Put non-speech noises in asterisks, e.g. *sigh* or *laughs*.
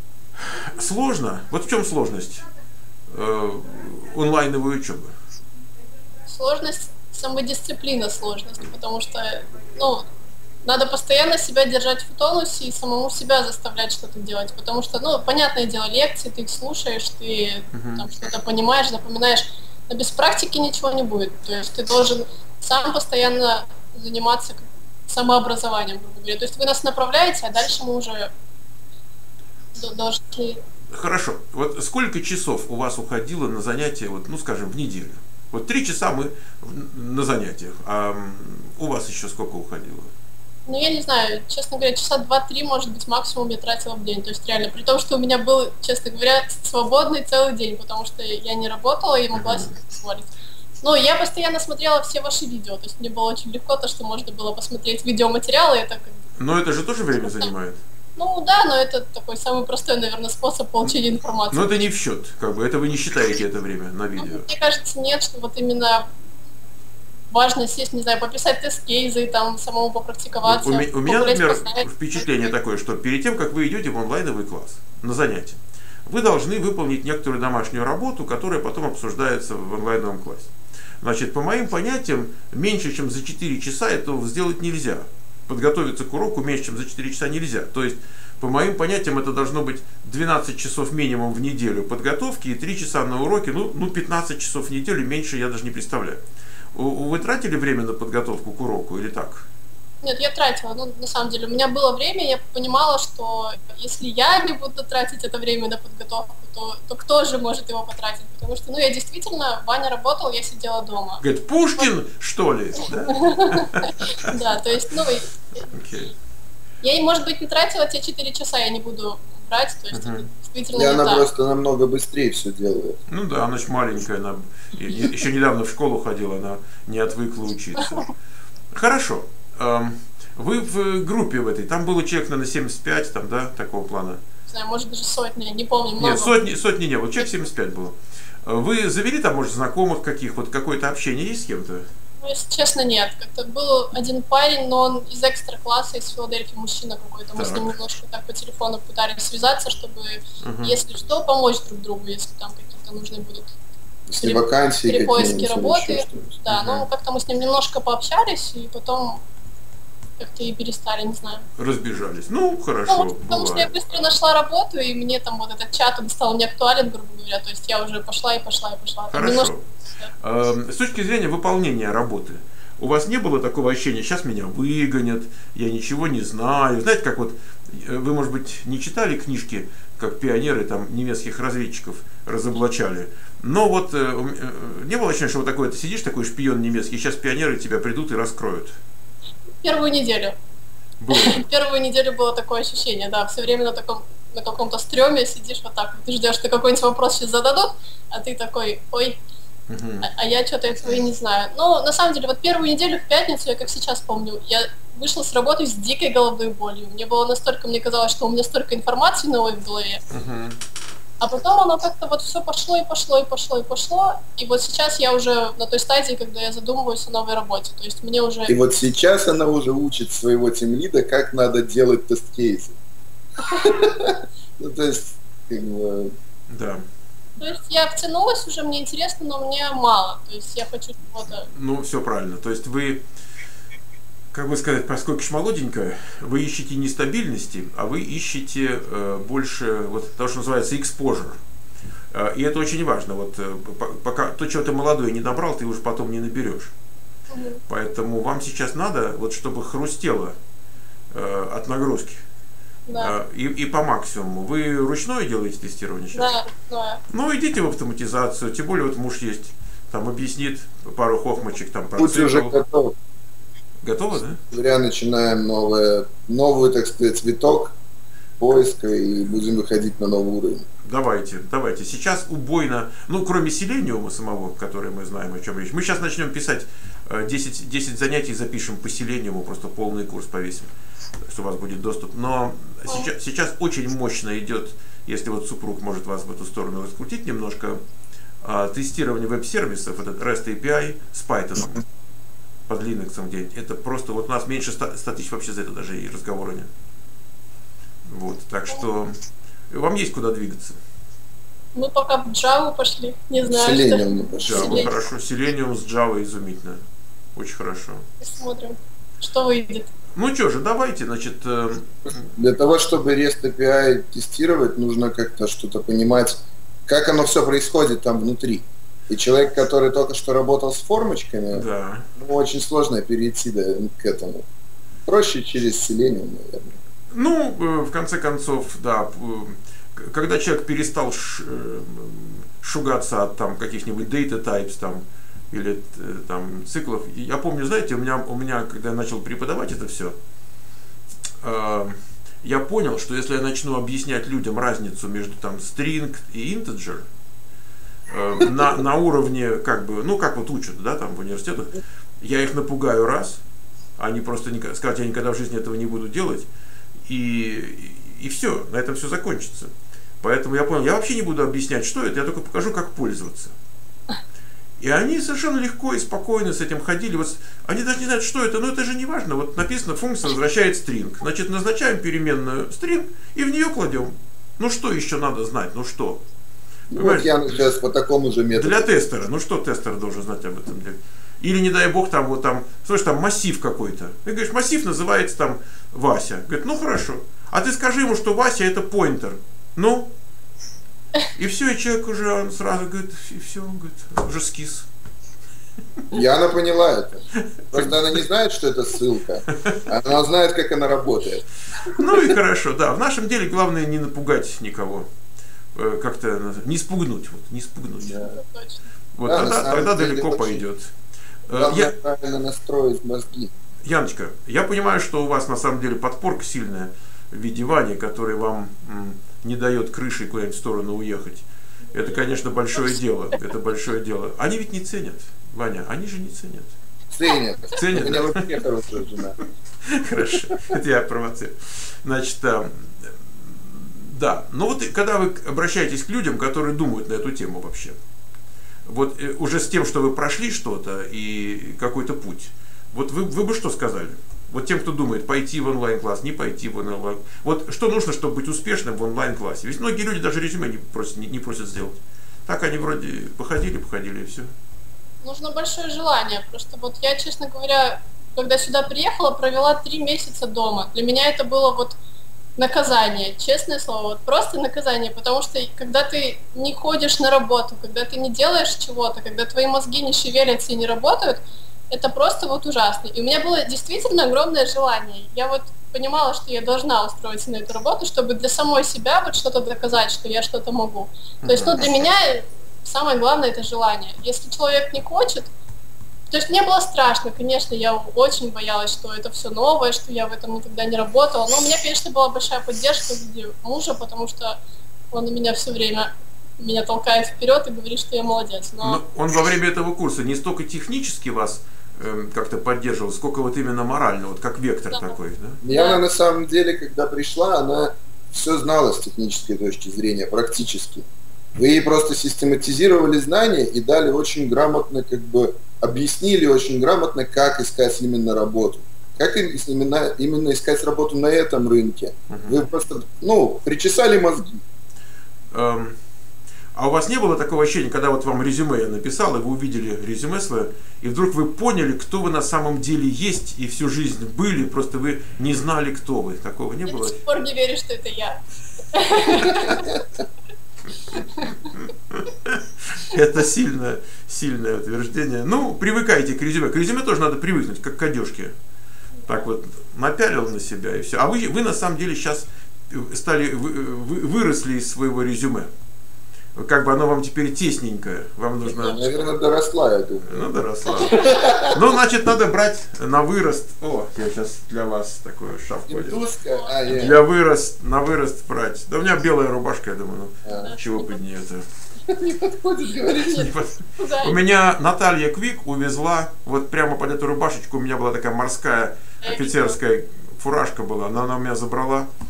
Сложно. Вот в чем сложность э, онлайновой учебы? Сложность, самодисциплина сложность, потому что, ну, надо постоянно себя держать в тонусе и самому себя заставлять что-то делать, потому что, ну, понятное дело, лекции, ты их слушаешь, ты uh-huh. там что-то понимаешь, запоминаешь, но без практики ничего не будет. То есть ты должен сам постоянно заниматься самообразованием, грубо говоря. То есть вы нас направляете, а дальше мы уже должны... Хорошо. Вот сколько часов у вас уходило на занятия, вот, ну, скажем, в неделю? Вот три часа мы на занятиях, а у вас еще сколько уходило? Ну, я не знаю, честно говоря, часа два-три, может быть, максимум я тратила в день. То есть реально, при том, что у меня был, честно говоря, свободный целый день, потому что я не работала и могла себе смотреть. Но я постоянно смотрела все ваши видео, то есть мне было очень легко то, что можно было посмотреть видеоматериалы. Это как... Но это же тоже время занимает. Ну да, но это такой самый простой, наверное, способ получения информации. Но это не в счет, как бы, это вы не считаете это время на видео. Ну, мне кажется, нет, что вот именно важно сесть, не знаю, пописать тест-кейзы, там, самому попрактиковаться. У, у, меня, например, впечатление такое, что перед тем, как вы идете в онлайновый класс на занятие, вы должны выполнить некоторую домашнюю работу, которая потом обсуждается в онлайновом классе. Значит, по моим понятиям, меньше, чем за 4 часа этого сделать нельзя. Подготовиться к уроку меньше, чем за 4 часа нельзя. То есть, по моим понятиям, это должно быть 12 часов минимум в неделю подготовки и 3 часа на уроке, ну, ну 15 часов в неделю, меньше я даже не представляю. Вы тратили время на подготовку к уроку или так? Нет, я тратила. Ну, на самом деле, у меня было время, я понимала, что если я не буду тратить это время на подготовку, то, то кто же может его потратить? Потому что, ну, я действительно, Ваня работал, я сидела дома. Говорит, Пушкин, что ли? Да, *laughs* то есть, ну, я, может быть, не тратила те 4 часа, я не буду брать, то есть действительно И она просто намного быстрее все делает. Ну да, она же маленькая, она еще недавно в школу ходила, она не отвыкла учиться. Хорошо. Вы в группе в этой, там было человек, наверное, 75, там, да, такого плана? Не знаю, может даже сотни, не помню. Много. Нет, сотни, сотни не было, человек 75 было. Вы завели там, может, знакомых каких, вот какое-то общение есть с кем-то? Ну, если честно, нет. Как-то был один парень, но он из экстра-класса, из Филадельфии, мужчина какой-то. Мы так. с ним немножко так по телефону пытались связаться, чтобы, угу. если что, помочь друг другу, если там какие-то нужны будут если вакансии перепоиски работы. Да, угу. ну как-то мы с ним немножко пообщались, и потом как-то и перестали, не знаю. Разбежались. Ну, хорошо. Ну, потому что я быстро нашла работу, и мне там вот этот чат, он стал не актуален, грубо говоря. То есть я уже пошла и пошла и пошла. Хорошо. Немножко... Эм, с точки зрения выполнения работы, у вас не было такого ощущения, сейчас меня выгонят, я ничего не знаю. Знаете, как вот, э, вы, может быть, не читали книжки, как пионеры там немецких разведчиков разоблачали. Но вот э, э, не было ощущения, что вот такой ты сидишь, такой шпион немецкий, сейчас пионеры тебя придут и раскроют. Первую неделю. Было. *laughs* Первую неделю было такое ощущение, да, все время на таком на каком-то стреме сидишь вот так, ты ждешь, что какой-нибудь вопрос сейчас зададут, а ты такой, ой, а, а я что-то этого и не знаю. Ну, на самом деле, вот первую неделю в пятницу, я как сейчас помню, я вышла с работы с дикой головной болью. Мне было настолько, мне казалось, что у меня столько информации новой в голове. А потом оно как-то вот все пошло и пошло и пошло и пошло. И вот сейчас я уже на той стадии, когда я задумываюсь о новой работе. То есть мне уже... И вот сейчас она уже учит своего тимлида, как надо делать тест-кейсы. *laughs* Ну, то есть, как бы... Да. То есть я втянулась уже, мне интересно, но мне мало. То есть я хочу чего-то... Ну, все правильно. То есть вы как бы сказать, поскольку молоденькая, вы ищете не стабильности, а вы ищете э, больше вот то, что называется exposure. Э, и это очень важно. Вот э, пока то, чего ты молодой не набрал, ты уже потом не наберешь. Угу. Поэтому вам сейчас надо, вот чтобы хрустело э, от нагрузки. Да. Э, и, и по максимуму. Вы ручное делаете тестирование сейчас? Да, да. Ну, идите в автоматизацию, тем более вот муж есть, там объяснит пару хохмочек там про Путь уже готов. Готово, да? Зря начинаем новое, новый, так сказать, цветок поиска и будем выходить на новый уровень. Давайте, давайте. Сейчас убойно, ну, кроме селениума самого, который мы знаем, о чем речь. Мы сейчас начнем писать 10, э, 10 занятий, запишем по селениуму, просто полный курс повесим, что у вас будет доступ. Но сейчас, сейчас очень мощно идет, если вот супруг может вас в эту сторону раскрутить немножко, а, тестирование веб-сервисов, этот REST API с Python под Linux где это просто, вот у нас меньше 100, 100 тысяч вообще за это даже и разговора нет. Вот, так что вам есть куда двигаться. Мы пока в Java пошли, не знаю. Selenium что... пошли. Java, Selenium. хорошо. Selenium с Java изумительно. Очень хорошо. Посмотрим, что выйдет. Ну что же, давайте, значит... Э... Для того, чтобы REST API тестировать, нужно как-то что-то понимать, как оно все происходит там внутри. И человек, который только что работал с формочками, да. ну, очень сложно перейти да, к этому. Проще через селение, наверное. Ну, э, в конце концов, да, когда человек перестал э, шугаться от там каких-нибудь data types там, или э, там циклов. Я помню, знаете, у меня, у меня, когда я начал преподавать это все, я понял, что если я начну объяснять людям разницу между там string и integer, Э, на, на уровне, как бы, ну, как вот учат, да, там в университетах, я их напугаю раз, они просто не, скажут, я никогда в жизни этого не буду делать, и, и, и все, на этом все закончится. Поэтому я понял, я вообще не буду объяснять, что это, я только покажу, как пользоваться. И они совершенно легко и спокойно с этим ходили. Вот они даже не знают, что это, но это же не важно. Вот написано, функция возвращает стринг. Значит, назначаем переменную стринг и в нее кладем. Ну что еще надо знать? Ну что? Ну, вот я сейчас по такому же методу. Для тестера. Ну что тестер должен знать об этом деле? Или, не дай бог, там вот там, слушай, там массив какой-то. Ты говоришь, массив называется там Вася. Говорит, ну хорошо. А ты скажи ему, что Вася это поинтер. Ну, и все, и человек уже он сразу говорит, и все, он говорит, уже скис. Яна поняла это. Просто она не знает, что это ссылка. Она знает, как она работает. Ну и хорошо, да. В нашем деле главное не напугать никого. Э, как-то не спугнуть. Вот, не спугнуть. Да. Вот да, тогда, тогда далеко очень... пойдет. Э, главное я... правильно настроить мозги. Яночка, я понимаю, что у вас на самом деле подпорка сильная в виде Вани, который вам не дает крышей куда-нибудь в сторону уехать. Это, конечно, большое дело. Это большое дело. Они ведь не ценят, Ваня, они же не ценят. Ценят. Ценят. У меня вообще хорошая жена. *laughs* Хорошо, это я провоцирую. Значит, да, но вот когда вы обращаетесь к людям, которые думают на эту тему вообще, вот э, уже с тем, что вы прошли что-то и какой-то путь, вот вы, вы бы что сказали? Вот тем, кто думает, пойти в онлайн-класс, не пойти в онлайн Вот что нужно, чтобы быть успешным в онлайн-классе? Ведь многие люди даже резюме не просят, не, не просят сделать. Так они вроде походили, походили и все. Нужно большое желание. Просто вот я, честно говоря, когда сюда приехала, провела три месяца дома. Для меня это было вот наказание, честное слово, вот просто наказание, потому что когда ты не ходишь на работу, когда ты не делаешь чего-то, когда твои мозги не шевелятся и не работают, это просто вот ужасно. И у меня было действительно огромное желание. Я вот понимала, что я должна устроиться на эту работу, чтобы для самой себя вот что-то доказать, что я что-то могу. То есть, ну, для меня самое главное это желание. Если человек не хочет, то есть мне было страшно, конечно, я очень боялась, что это все новое, что я в этом никогда не работала. Но у меня, конечно, была большая поддержка в виде мужа, потому что он у меня все время меня толкает вперед и говорит, что я молодец. Но... Но он во время этого курса не столько технически вас Эм, как-то поддерживал, сколько вот именно морально, вот как вектор да. такой, да? Яна на самом деле, когда пришла, она все знала с технической точки зрения, практически. Вы ей просто систематизировали знания и дали очень грамотно, как бы объяснили очень грамотно, как искать именно работу. Как именно, именно искать работу на этом рынке. Угу. Вы просто, ну, причесали мозги. Эм, а у вас не было такого ощущения, когда вот вам резюме я написал, и вы увидели резюме свое, и вдруг вы поняли, кто вы на самом деле есть, и всю жизнь были, просто вы не знали, кто вы. Такого не я было? Я до сих пор не верю, что это я. *laughs* *laughs* *laughs* Это сильное, сильное утверждение. Ну, привыкайте к резюме. К резюме тоже надо привыкнуть, как к одежке. Так вот, напялил на себя и все. А вы, вы на самом деле сейчас стали, вы, вы, выросли из своего резюме как бы оно вам теперь тесненькое. Вам нужно... Наверное, доросла, я думаю. Ну, доросла. *laughs* Ну, значит, надо брать на вырост. О, я сейчас для вас такую шапку а, Для вырост, на вырост брать. Да у меня белая рубашка, я думаю, ну, а. чего под нее это. Не подходит, говорите. У меня Наталья Квик увезла, вот прямо под эту рубашечку у меня была такая морская офицерская фуражка была, она, она у меня забрала.